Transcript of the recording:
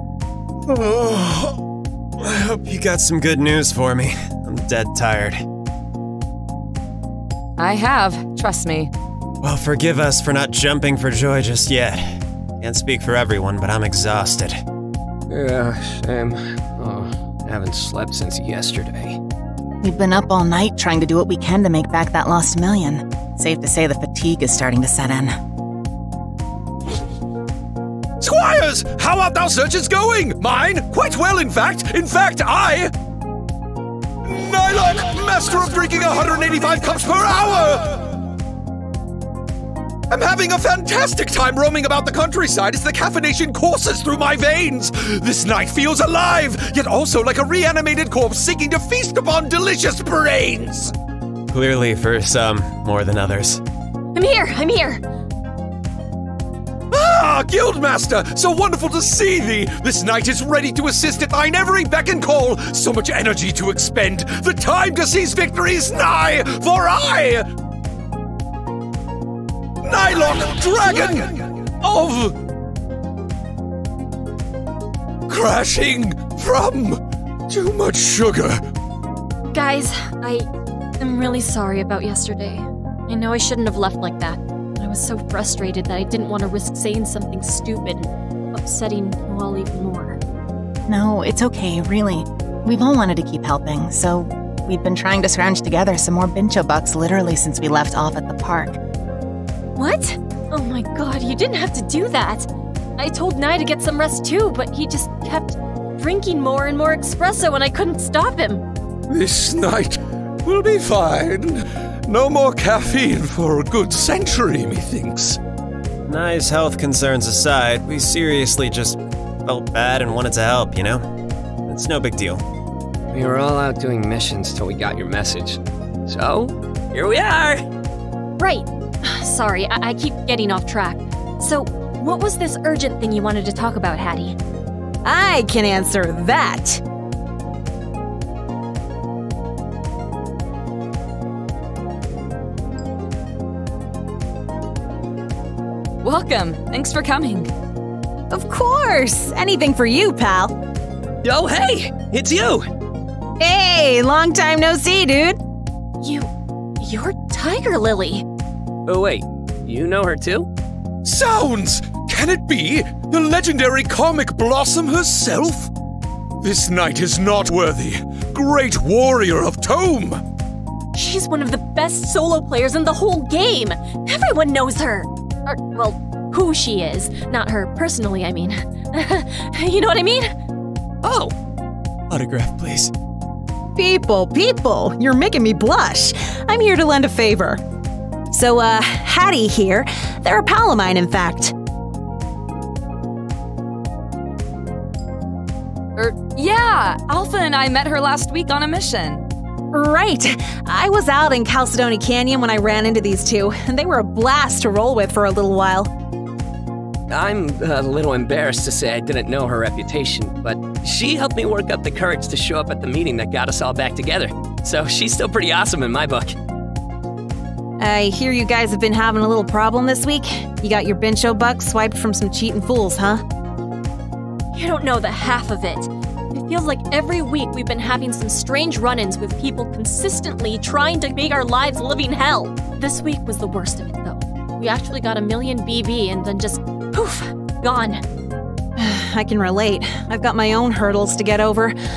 Oh, I hope you got some good news for me. I'm dead tired. I have, trust me. Well, forgive us for not jumping for joy just yet. Can't speak for everyone, but I'm exhausted. Yeah, same. Oh, I haven't slept since yesterday. We've been up all night trying to do what we can to make back that lost million. Safe to say the fatigue is starting to set in. Squires, how art thou searches going? Mine? Quite well, in fact. In fact, I. Nylon, master of drinking 185 cups per hour! I'm having a fantastic time roaming about the countryside as the caffeination courses through my veins. This night feels alive, yet also like a reanimated corpse seeking to feast upon delicious brains. Clearly, for some, more than others. I'm here, I'm here. Ah, Guildmaster, so wonderful to see thee! This knight is ready to assist at thine every beck and call. So much energy to expend. The time to seize victory is nigh, for I, Nylon Dragon of crashing from too much sugar. Guys, I am really sorry about yesterday. I know I shouldn't have left like that. I was so frustrated that I didn't want to risk saying something stupid and upsetting you all even more. No, it's okay, really. We've all wanted to keep helping, so we've been trying to scrounge together some more Bincho bucks literally since we left off at the park. What? Oh my god, you didn't have to do that. I told Nye to get some rest too, but he just kept drinking more and more espresso and I couldn't stop him. This knight will be fine. No more caffeine for a good century, methinks. Nice health concerns aside, we seriously just felt bad and wanted to help, you know? It's no big deal. We were all out doing missions till we got your message. So, here we are! Right. Sorry, I, I keep getting off track. So, what was this urgent thing you wanted to talk about, Hattie? I can answer that. Welcome. Thanks for coming. Of course. Anything for you, pal. Oh, hey! It's you! Hey, long time no see, dude. You. You're Tigerlily. Oh, wait. You know her too? Sounds! Can it be the legendary Karmic Blossom herself? This knight is not worthy. Great warrior of Tome! She's one of the best solo players in the whole game. Everyone knows her. Or, well, who she is. Not her personally, I mean. you know what I mean? Oh! Autograph, please. People, people, you're making me blush. I'm here to lend a favor. So, uh, Hattie here. They're a pal of mine, in fact. Er, yeah, Alpha and I met her last week on a mission. Right. I was out in Chalcedony Canyon when I ran into these two, and they were a blast to roll with for a little while. I'm a little embarrassed to say I didn't know her reputation, but she helped me work up the courage to show up at the meeting that got us all back together. So she's still pretty awesome in my book. I hear you guys have been having a little problem this week. You got your Bincho bucks swiped from some cheating fools, huh? You don't know the half of it. Feels like every week we've been having some strange run ins with people consistently trying to make our lives living hell. This week was the worst of it, though. We actually got a million BB and then just poof, gone. I can relate. I've got my own hurdles to get over.